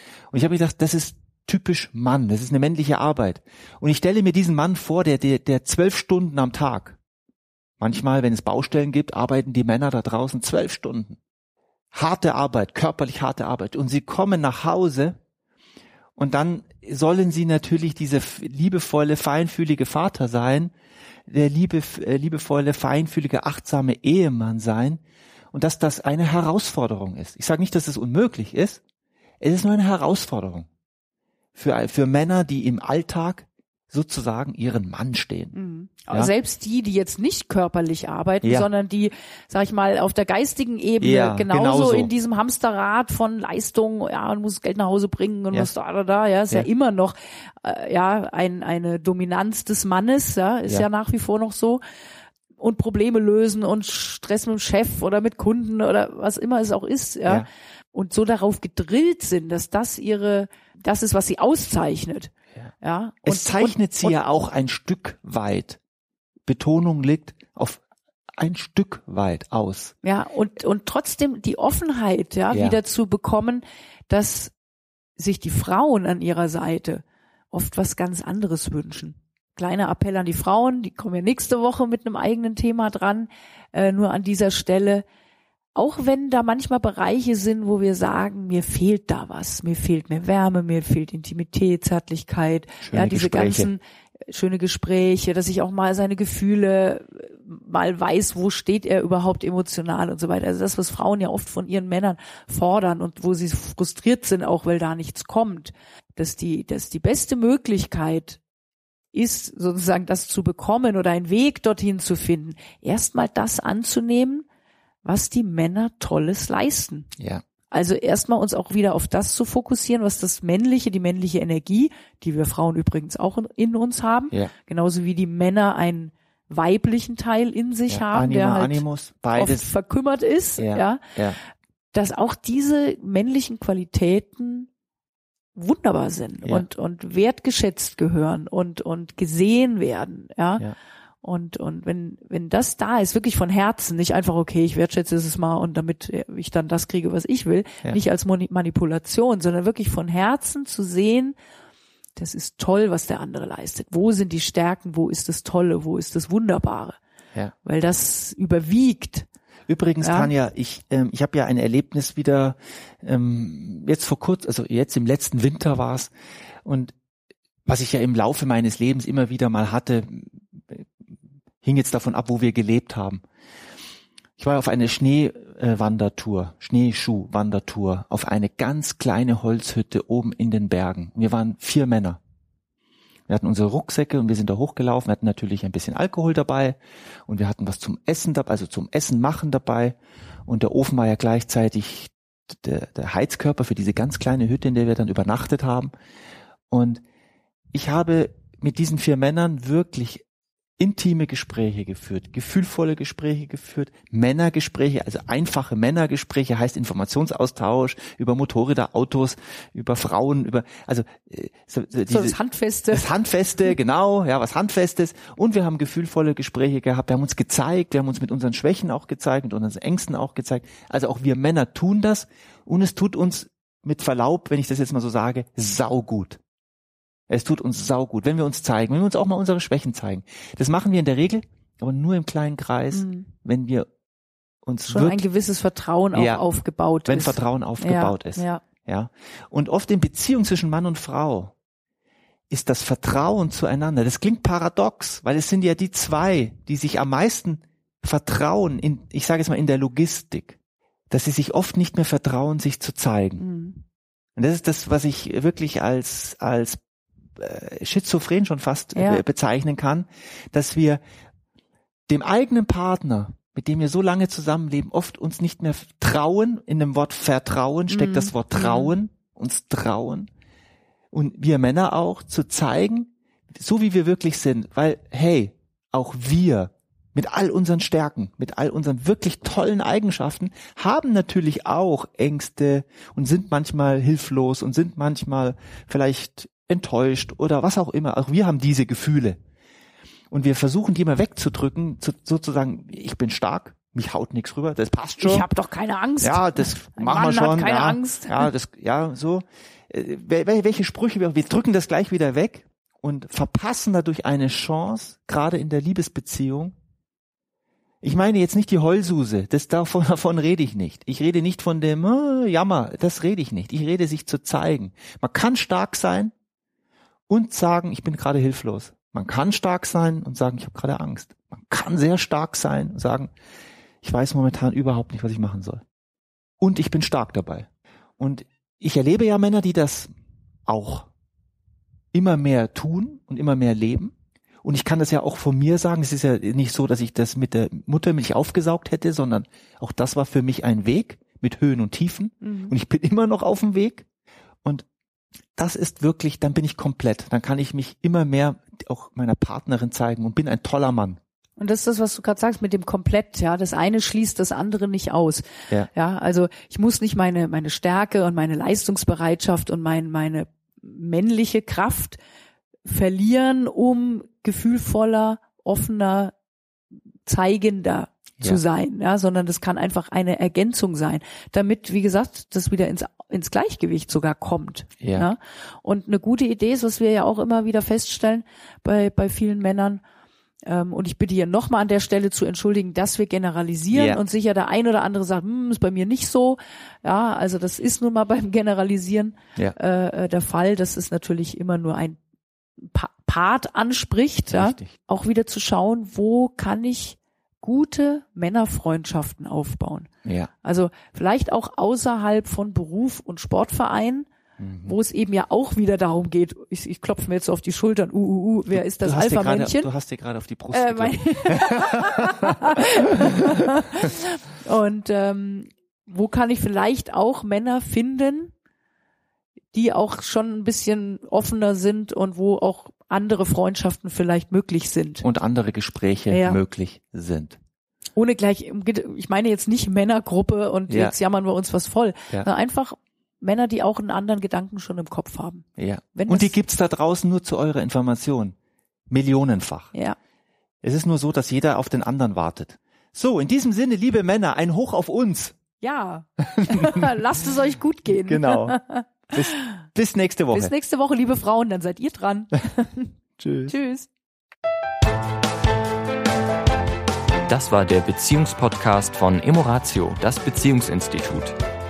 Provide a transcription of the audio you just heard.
Und ich habe gedacht, das ist typisch Mann, das ist eine männliche Arbeit. Und ich stelle mir diesen Mann vor, der, der, der zwölf Stunden am Tag. Manchmal, wenn es Baustellen gibt, arbeiten die Männer da draußen zwölf Stunden. Harte Arbeit, körperlich harte Arbeit. Und sie kommen nach Hause und dann sollen sie natürlich dieser liebevolle, feinfühlige Vater sein, der liebe, äh, liebevolle, feinfühlige, achtsame Ehemann sein und dass das eine Herausforderung ist. Ich sage nicht, dass es unmöglich ist. Es ist nur eine Herausforderung für, für Männer, die im Alltag sozusagen ihren Mann stehen. Mhm. Ja. Selbst die, die jetzt nicht körperlich arbeiten, Ja. sondern die, sag ich mal, auf der geistigen Ebene Ja, genauso, genauso. in diesem Hamsterrad von Leistung, ja, und muss Geld nach Hause bringen und muss da, da, da, ja, ist ja, immer noch, äh, ja, ein, eine Dominanz des Mannes, ja, ist ja. Ja. nach wie vor noch so. Und Probleme lösen und Stress mit dem Chef oder mit Kunden oder was immer es auch ist, ja. Ja. Und so darauf gedrillt sind, dass das ihre, das ist, was sie auszeichnet. Ja. Ja. Es Und- zeichnet und, sie und, ja auch ein Stück weit. Betonung liegt auf ein Stück weit aus. Ja, und, und trotzdem die Offenheit, ja, Ja. wieder zu bekommen, dass sich die Frauen an ihrer Seite oft was ganz anderes wünschen. Kleiner Appell an die Frauen, die kommen ja nächste Woche mit einem eigenen Thema dran, äh, nur an dieser Stelle. Auch wenn da manchmal Bereiche sind, wo wir sagen, mir fehlt da was, mir fehlt mehr Wärme, mir fehlt Intimität, Zärtlichkeit, Schöne ja, diese Gespräche. ganzen äh, schöne Gespräche, dass ich auch mal seine Gefühle äh, mal weiß, wo steht er überhaupt emotional und so weiter. Also das, was Frauen ja oft von ihren Männern fordern und wo sie frustriert sind, auch weil da nichts kommt, dass die, dass die beste Möglichkeit ist, sozusagen das zu bekommen oder einen Weg dorthin zu finden, erstmal das anzunehmen, was die Männer Tolles leisten. Ja. Also erstmal uns auch wieder auf das zu fokussieren, was das männliche, die männliche Energie, die wir Frauen übrigens auch in, uns haben, Ja. genauso wie die Männer einen weiblichen Teil in sich ja. haben, Anima, der halt Animus, oft beides. verkümmert ist, Ja. ja, Ja. dass auch diese männlichen Qualitäten wunderbar sind Ja. und und wertgeschätzt gehören und und gesehen werden, ja. Und und wenn wenn das da ist, wirklich von Herzen, nicht einfach okay, ich wertschätze es mal und damit ich dann das kriege, was ich will, Ja. nicht als Manipulation, sondern wirklich von Herzen zu sehen, das ist toll, was der andere leistet. Wo sind die Stärken? Wo ist das Tolle? Wo ist das Wunderbare? Ja. Weil das überwiegt. Übrigens, Ja. Tanja, ich, ähm, ich habe ja ein Erlebnis wieder ähm, jetzt vor kurz, also jetzt im letzten Winter war es und was ich ja im Laufe meines Lebens immer wieder mal hatte, äh, hing jetzt davon ab, wo wir gelebt haben. Ich war auf eine Schneewandertour, Schneeschuhwandertour, auf eine ganz kleine Holzhütte oben in den Bergen. Wir waren vier Männer. Wir hatten unsere Rucksäcke und wir sind da hochgelaufen, wir hatten natürlich ein bisschen Alkohol dabei und wir hatten was zum Essen dabei, also zum Essen machen dabei. Und der Ofen war ja gleichzeitig der, der Heizkörper für diese ganz kleine Hütte, in der wir dann übernachtet haben. Und ich habe mit diesen vier Männern wirklich intime Gespräche geführt, gefühlvolle Gespräche geführt, Männergespräche, also einfache Männergespräche heißt Informationsaustausch über Motorräder, Autos, über Frauen, über also äh, so, so So diese, das Handfeste. das Handfeste, genau, ja, was Handfestes. Und wir haben gefühlvolle Gespräche gehabt. Wir haben uns gezeigt, wir haben uns mit unseren Schwächen auch gezeigt, mit unseren Ängsten auch gezeigt. Also auch wir Männer tun das und es tut uns mit Verlaub, wenn ich das jetzt mal so sage, saugut. Es tut uns saugut, wenn wir uns zeigen, wenn wir uns auch mal unsere Schwächen zeigen. Das machen wir in der Regel, aber nur im kleinen Kreis, Mhm. wenn wir uns Schon ein wirklich, gewisses Vertrauen auch Ja. aufgebaut wenn ist. Vertrauen aufgebaut ja, ist. Ja. Ja. Und oft in Beziehung zwischen Mann und Frau ist das Vertrauen zueinander. Das klingt paradox, weil es sind ja die zwei, die sich am meisten vertrauen in, ich sage es mal in der Logistik, dass sie sich oft nicht mehr vertrauen, sich zu zeigen. Mhm. Und das ist das, was ich wirklich als, als schizophren schon fast Ja. äh, bezeichnen kann, dass wir dem eigenen Partner, mit dem wir so lange zusammenleben, oft uns nicht mehr trauen. In dem Wort Vertrauen steckt Mhm. das Wort Mhm. trauen, uns trauen. Und wir Männer auch zu zeigen, so wie wir wirklich sind, weil, hey, auch wir mit all unseren Stärken, mit all unseren wirklich tollen Eigenschaften, haben natürlich auch Ängste und sind manchmal hilflos und sind manchmal vielleicht enttäuscht oder was auch immer. Auch wir haben diese Gefühle. Und wir versuchen die immer wegzudrücken, zu, sozusagen, ich bin stark, mich haut nichts rüber, das passt schon. Ich habe doch keine Angst. Ja, das Ein machen wir Mann schon. hat keine ja, Angst. Ja, das, ja, so. Äh, wel- wel- Welche Sprüche wir, wir drücken das gleich wieder weg und verpassen dadurch eine Chance, gerade in der Liebesbeziehung. Ich meine jetzt nicht die Heulsuse, das davon, davon rede ich nicht. Ich rede nicht von dem äh, Jammer, das rede ich nicht. Ich rede sich zu zeigen. Man kann stark sein und sagen, ich bin gerade hilflos. Man kann stark sein und sagen, ich habe gerade Angst. Man kann sehr stark sein und sagen, ich weiß momentan überhaupt nicht, was ich machen soll. Und ich bin stark dabei. Und ich erlebe ja Männer, die das auch immer mehr tun und immer mehr leben. Und ich kann das ja auch von mir sagen. Es ist ja nicht so, dass ich das mit der Muttermilch aufgesaugt hätte, sondern auch das war für mich ein Weg mit Höhen und Tiefen. Mhm. Und ich bin immer noch auf dem Weg. Und das ist wirklich, dann bin ich komplett. Dann kann ich mich immer mehr auch meiner Partnerin zeigen und bin ein toller Mann. Und das ist das, was du gerade sagst mit dem komplett, ja. Das eine schließt das andere nicht aus. Ja. Ja, also ich muss nicht meine, meine Stärke und meine Leistungsbereitschaft und mein, meine männliche Kraft verlieren, um gefühlvoller, offener, zeigender Ja. zu sein, ja, sondern das kann einfach eine Ergänzung sein, damit, wie gesagt, das wieder ins, ins Gleichgewicht sogar kommt. Ja. Ja? Und eine gute Idee ist, was wir ja auch immer wieder feststellen bei, bei vielen Männern, ähm, und ich bitte hier nochmal an der Stelle zu entschuldigen, dass wir generalisieren Ja. und sicher der ein oder andere sagt, hm, ist bei mir nicht so. Ja, also das ist nun mal beim Generalisieren Ja. äh, äh, der Fall, dass es natürlich immer nur ein pa Part anspricht, ja, Richtig. auch wieder zu schauen, wo kann ich gute Männerfreundschaften aufbauen. Ja. Also vielleicht auch außerhalb von Beruf und Sportverein, Mhm. wo es eben ja auch wieder darum geht, ich, ich klopfe mir jetzt auf die Schultern, uh, uh, uh, wer ist das Alpha-Männchen? Du hast dir gerade auf die Brust Äh, und ähm, wo kann ich vielleicht auch Männer finden, die auch schon ein bisschen offener sind und wo auch andere Freundschaften vielleicht möglich sind. und andere Gespräche Ja. möglich sind. Ohne gleich, ich meine jetzt nicht Männergruppe und Ja. jetzt jammern wir uns was voll, Ja. einfach Männer, die auch einen anderen Gedanken schon im Kopf haben. Ja. Wenn und die gibt's da draußen nur zu eurer Information. Millionenfach. Ja. Es ist nur so, dass jeder auf den anderen wartet. So, in diesem Sinne, liebe Männer, ein Hoch auf uns. Ja. Lasst es euch gut gehen. Genau. Bis, bis nächste Woche. Bis nächste Woche, liebe Frauen, dann seid ihr dran. Tschüss. Tschüss. Das war der Beziehungspodcast von Emoratio, das Beziehungsinstitut.